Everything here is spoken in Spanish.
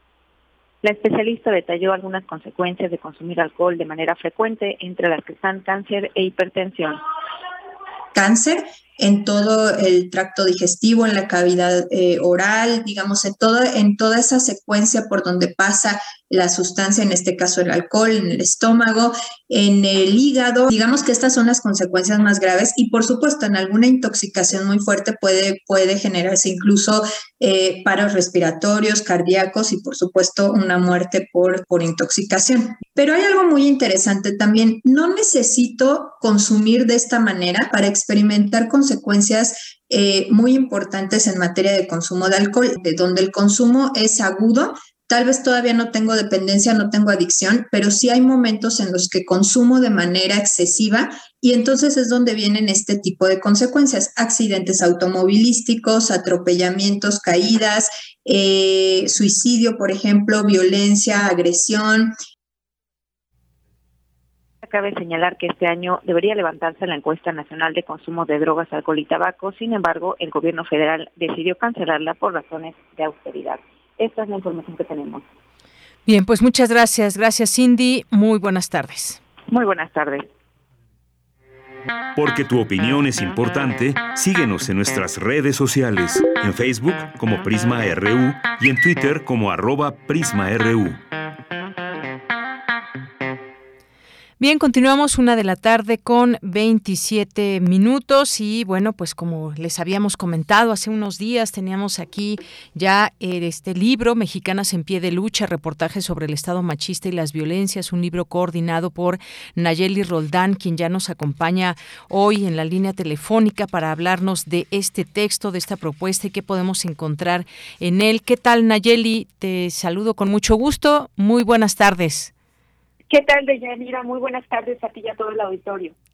La especialista detalló algunas consecuencias de consumir alcohol de manera frecuente, entre las que están cáncer e hipertensión. Cáncer en todo el tracto digestivo, en la cavidad eh, oral, digamos, en, todo, en toda esa secuencia por donde pasa la sustancia, en este caso el alcohol, en el estómago, en el hígado. Digamos que estas son las consecuencias más graves y por supuesto en alguna intoxicación muy fuerte puede, puede generarse incluso eh, paros respiratorios, cardíacos y por supuesto una muerte por, por intoxicación. Pero hay algo muy interesante también, no necesito consumir de esta manera para experimentar consecuencias eh, muy importantes en materia de consumo de alcohol, de donde el consumo es agudo, Tal vez todavía no tengo dependencia, no tengo adicción, pero sí hay momentos en los que consumo de manera excesiva y entonces es donde vienen este tipo de consecuencias, accidentes automovilísticos, atropellamientos, caídas, eh, suicidio, por ejemplo, violencia, agresión, cabe señalar que este año debería levantarse la encuesta nacional de consumo de drogas, alcohol y tabaco. Sin embargo, el gobierno federal decidió cancelarla por razones de austeridad. Esta es la información que tenemos. Bien, pues muchas gracias. Gracias, Cindy. Muy buenas tardes. Muy buenas tardes. Porque tu opinión es importante, síguenos en nuestras redes sociales, en Facebook como Prisma RU y en Twitter como arroba PrismaRU. Bien, continuamos una de la tarde con 27 minutos y bueno, pues como les habíamos comentado hace unos días, teníamos aquí ya eh, este libro, Mexicanas en pie de lucha, reportaje sobre el Estado machista y las violencias, un libro coordinado por Nayeli Roldán, quien ya nos acompaña hoy en la línea telefónica para hablarnos de este texto, de esta propuesta y qué podemos encontrar en él. ¿Qué tal, Nayeli? Te saludo con mucho gusto. Muy buenas tardes. ¿Qué tal, Deyanira? Muy buenas tardes a ti y a todo el auditorio.